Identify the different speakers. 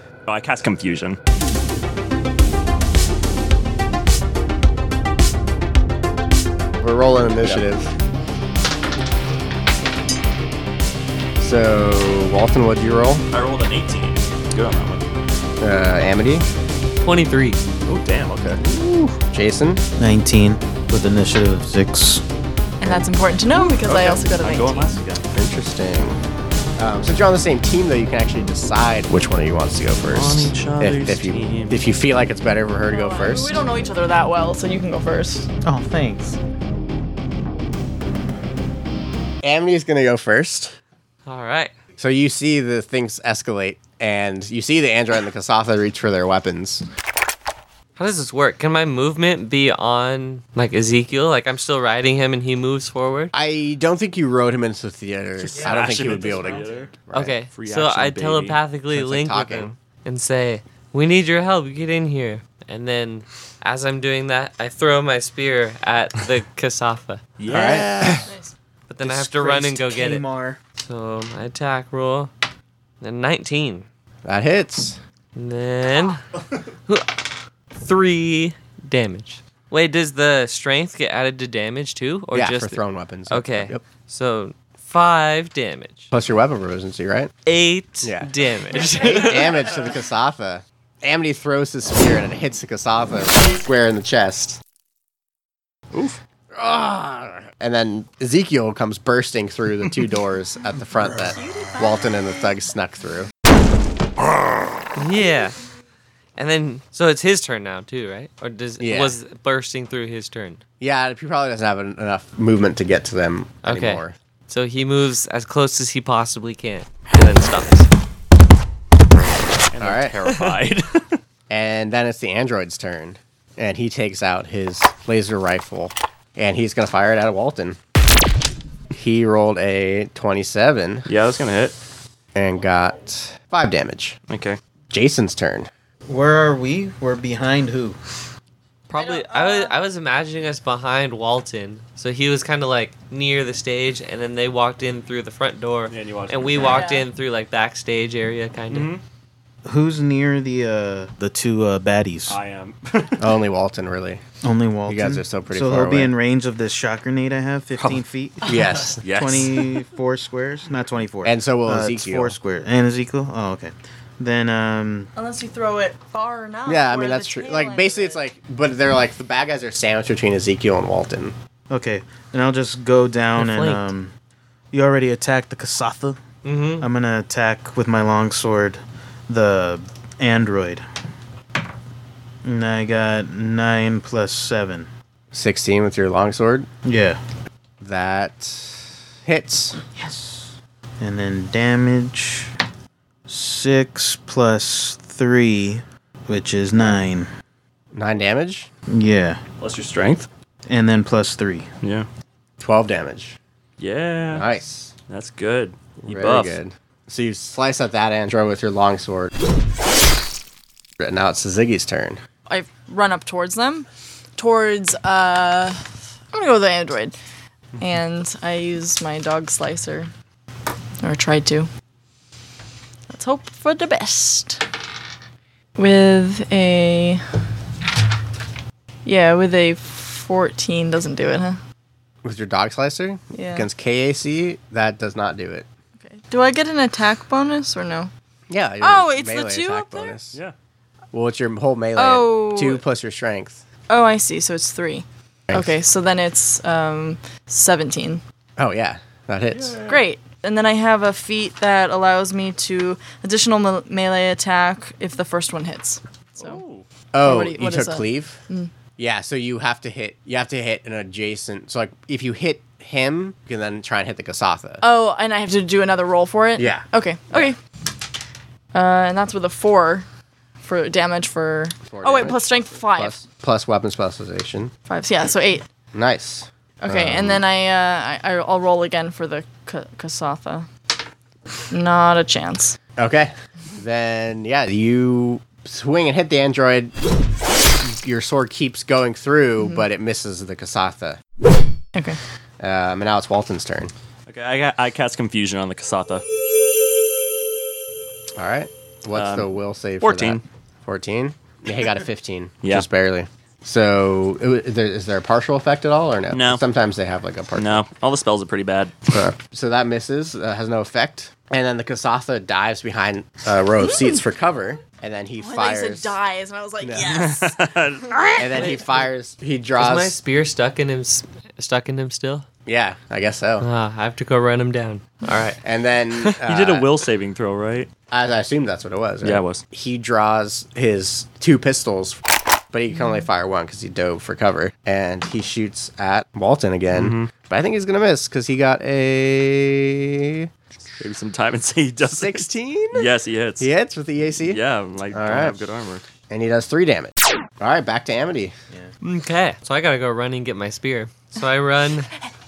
Speaker 1: I cast Confusion.
Speaker 2: We're rolling initiative. So Walton, what'd you roll?
Speaker 1: I rolled an 18. Good on that one.
Speaker 2: Uh, Amity,
Speaker 3: 23.
Speaker 1: Oh, damn, okay.
Speaker 2: Jason,
Speaker 4: 19 with initiative of 6.
Speaker 5: And that's important to know because I also got a
Speaker 1: I'm going
Speaker 5: 19.
Speaker 1: last again.
Speaker 2: Interesting. Um, since you're on the same team, though, you can actually decide which one of you wants to go first.
Speaker 4: On each
Speaker 2: if,
Speaker 4: other's
Speaker 2: if you
Speaker 4: team.
Speaker 2: if you feel like it's better for her to go first.
Speaker 5: We don't know each other that well, so you can go first.
Speaker 4: Oh, thanks.
Speaker 2: Amity's gonna go first.
Speaker 3: All right.
Speaker 2: So you see the things escalate, and you see the android and the Kasatha reach for their weapons.
Speaker 3: How does this work? Can my movement be on like Ezekiel? Like I'm still riding him and he moves forward?
Speaker 2: I don't think you rode him into the theater. I don't think
Speaker 1: smash
Speaker 2: he
Speaker 1: him
Speaker 2: would be able
Speaker 1: into the
Speaker 2: to. Right.
Speaker 3: Okay.
Speaker 1: Free
Speaker 3: So
Speaker 1: action,
Speaker 3: I
Speaker 1: baby.
Speaker 3: telepathically
Speaker 2: Sounds like
Speaker 3: link with
Speaker 2: talking.
Speaker 3: him and say, "We need your help. Get in here." And then as I'm doing that, I throw my spear at the Kasafa.
Speaker 2: All right.
Speaker 3: But then I have to run and go get it.
Speaker 4: Kmart.
Speaker 3: So my attack roll, then 19,
Speaker 2: That hits.
Speaker 3: and then three damage. Wait, does the strength get added to damage too, or
Speaker 2: yeah,
Speaker 3: just
Speaker 2: for thrown weapons.
Speaker 3: Okay,
Speaker 2: Yep.
Speaker 3: so five damage,
Speaker 2: Plus your weapon proficiency, right?
Speaker 3: eight
Speaker 2: Yeah.
Speaker 3: damage.
Speaker 2: Eight damage to the Kasatha. Amity throws his spear and it hits the Kasatha right square in the chest. Oof. Ah. And then Ezekiel comes bursting through the two doors at the front that Walton and the thug snuck through.
Speaker 3: yeah, and then so it's his turn now too, right? Or does
Speaker 2: Yeah.
Speaker 3: was bursting through his turn?
Speaker 2: Yeah, he probably doesn't have en- enough movement to get to them
Speaker 3: Okay.
Speaker 2: anymore.
Speaker 3: So he moves as close as he possibly can, and then stops.
Speaker 1: And
Speaker 2: All
Speaker 1: I'm
Speaker 2: right.
Speaker 1: terrified.
Speaker 2: And then it's the android's turn. And he takes out his laser rifle and he's going to fire it at Walton. He rolled a 27
Speaker 1: yeah, that's going to hit.
Speaker 2: and got 5 damage.
Speaker 1: Okay.
Speaker 2: Jason's turn.
Speaker 4: Where are we? We're behind who?
Speaker 3: Probably, I, was I was imagining us behind Walton, so he was kind of like near the stage, and then they walked in through the front door,
Speaker 1: Yeah, and you watched Mm-hmm.
Speaker 3: and
Speaker 1: them.
Speaker 3: we walked
Speaker 5: Yeah.
Speaker 3: in through like backstage area, kind of.
Speaker 4: Who's near the uh the two uh, baddies?
Speaker 1: I am.
Speaker 2: Only Walton, really.
Speaker 4: Only Walton.
Speaker 2: guys are so pretty
Speaker 4: So
Speaker 2: far
Speaker 4: he'll be
Speaker 2: away.
Speaker 4: in range of this shock grenade I have, 15 feet.
Speaker 2: Yes.
Speaker 1: yes.
Speaker 4: 24 squares? Not 24.
Speaker 2: And so will
Speaker 4: Uh, it's
Speaker 2: Ezekiel.
Speaker 4: four squares. And Ezekiel? Oh, okay. Then, um,
Speaker 5: Unless you throw it far enough.
Speaker 2: Yeah, I
Speaker 5: where
Speaker 2: mean
Speaker 5: the
Speaker 2: that's true.
Speaker 5: tail end
Speaker 2: Like
Speaker 5: of
Speaker 2: basically,
Speaker 5: it-
Speaker 2: it's like, but they're like the bad guys are sandwiched between Ezekiel and Walton.
Speaker 4: okay. And I'll just go down
Speaker 3: They're
Speaker 4: and,
Speaker 3: flanked.
Speaker 4: um, you already attacked the Kasatha. Mm-hmm. I'm going to attack with my longsword the android. And I got 9 plus 7.
Speaker 2: Sixteen with your longsword.
Speaker 4: Yeah.
Speaker 2: That hits.
Speaker 4: And then damage 6 plus 3, which is 9.
Speaker 2: Nine damage.
Speaker 4: Yeah.
Speaker 1: Plus your strength.
Speaker 4: And then plus 3.
Speaker 1: Yeah.
Speaker 2: Twelve damage.
Speaker 1: Yeah.
Speaker 2: Nice.
Speaker 1: That's good. You
Speaker 2: Very
Speaker 1: buff.
Speaker 2: good. So you slice at that android with your longsword. And now it's Ziggy's turn.
Speaker 5: I run up towards them, towards uh, I'm gonna go with the android, and I use my dog slicer, or tried to. Let's hope for the best. With a yeah, with a 14 doesn't do it, huh?
Speaker 2: With your dog slicer
Speaker 5: Yeah.
Speaker 2: against KAC, that does not do it.
Speaker 5: Okay. Do I get an attack bonus or no?
Speaker 2: Yeah. your
Speaker 5: Oh, it's the
Speaker 2: melee
Speaker 5: two
Speaker 2: attack
Speaker 5: up there?
Speaker 2: bonus.
Speaker 1: Yeah.
Speaker 2: Well, it's your whole melee.
Speaker 5: Oh.
Speaker 2: Two plus your strength.
Speaker 5: Oh, I see. So it's three.
Speaker 2: Thanks.
Speaker 5: Okay, so then it's um 17.
Speaker 2: Oh yeah, that hits.
Speaker 5: Great. and then I have a feat that allows me to additional me- melee attack if the first one hits. So
Speaker 1: Ooh.
Speaker 2: Oh,
Speaker 5: What do
Speaker 2: you,
Speaker 5: you- what
Speaker 2: took
Speaker 5: is that? Mm.
Speaker 2: cleave. Yeah, so you have to hit. You have to hit an adjacent. So like, if you hit him, you can then try and hit the Kasatha.
Speaker 5: oh, and I have to do another roll for it.
Speaker 2: Yeah.
Speaker 5: Okay. Okay. Uh, and that's with a four for damage for.
Speaker 2: Four
Speaker 5: oh wait,
Speaker 2: damage.
Speaker 5: plus strength five.
Speaker 2: plus plus weapon specialization.
Speaker 5: Five. Yeah. So eight.
Speaker 2: Nice.
Speaker 5: Okay,
Speaker 2: Um,
Speaker 5: and then I, uh, I I'll roll again for the Ka- Kasatha. Not a chance.
Speaker 2: Okay. Then yeah, you swing and hit the android. Your sword keeps going through, but it misses the Kasatha.
Speaker 5: Okay.
Speaker 2: Um, and now it's Walton's turn.
Speaker 1: Okay, I, got, I cast confusion on the Kasatha.
Speaker 2: All right. What's
Speaker 1: Um,
Speaker 2: the will save?
Speaker 1: 14.
Speaker 2: Fourteen. Yeah, he got a fifteen.
Speaker 1: Yeah.
Speaker 2: Just barely. So i- is there- is there a partial effect at all, or no?
Speaker 1: No.
Speaker 2: Sometimes they have like a partial.
Speaker 1: No, all the spells are pretty bad.
Speaker 2: Uh, so that misses, uh, has no effect. And then the Kasatha dives behind a row of seats for cover, and then he fires.
Speaker 5: dies, and I was like,
Speaker 2: No.
Speaker 5: yes.
Speaker 2: And then he fires. He
Speaker 3: Is my
Speaker 2: draws.
Speaker 3: spear stuck in him? s- Stuck in him still?
Speaker 2: Yeah, I guess so.
Speaker 3: Ah, I have to go run him down. All right.
Speaker 2: And then uh,
Speaker 1: You did a will saving throw, right?
Speaker 2: I, I assume that's what it was. Right?
Speaker 1: Yeah, it was.
Speaker 2: He draws his two pistols, but he can only fire one because he dove for cover, and he shoots at Walton again.
Speaker 1: Mm-hmm.
Speaker 2: But I think he's gonna miss because he got a
Speaker 1: Maybe some time and say he does
Speaker 2: sixteen.
Speaker 1: Yes, he hits.
Speaker 2: He hits with the AC,
Speaker 1: Yeah, I'm like, I
Speaker 2: right.
Speaker 1: have good armor.
Speaker 2: and he does three damage. All right, back to Amity.
Speaker 3: Okay. So I gotta go run and get my spear. So I run.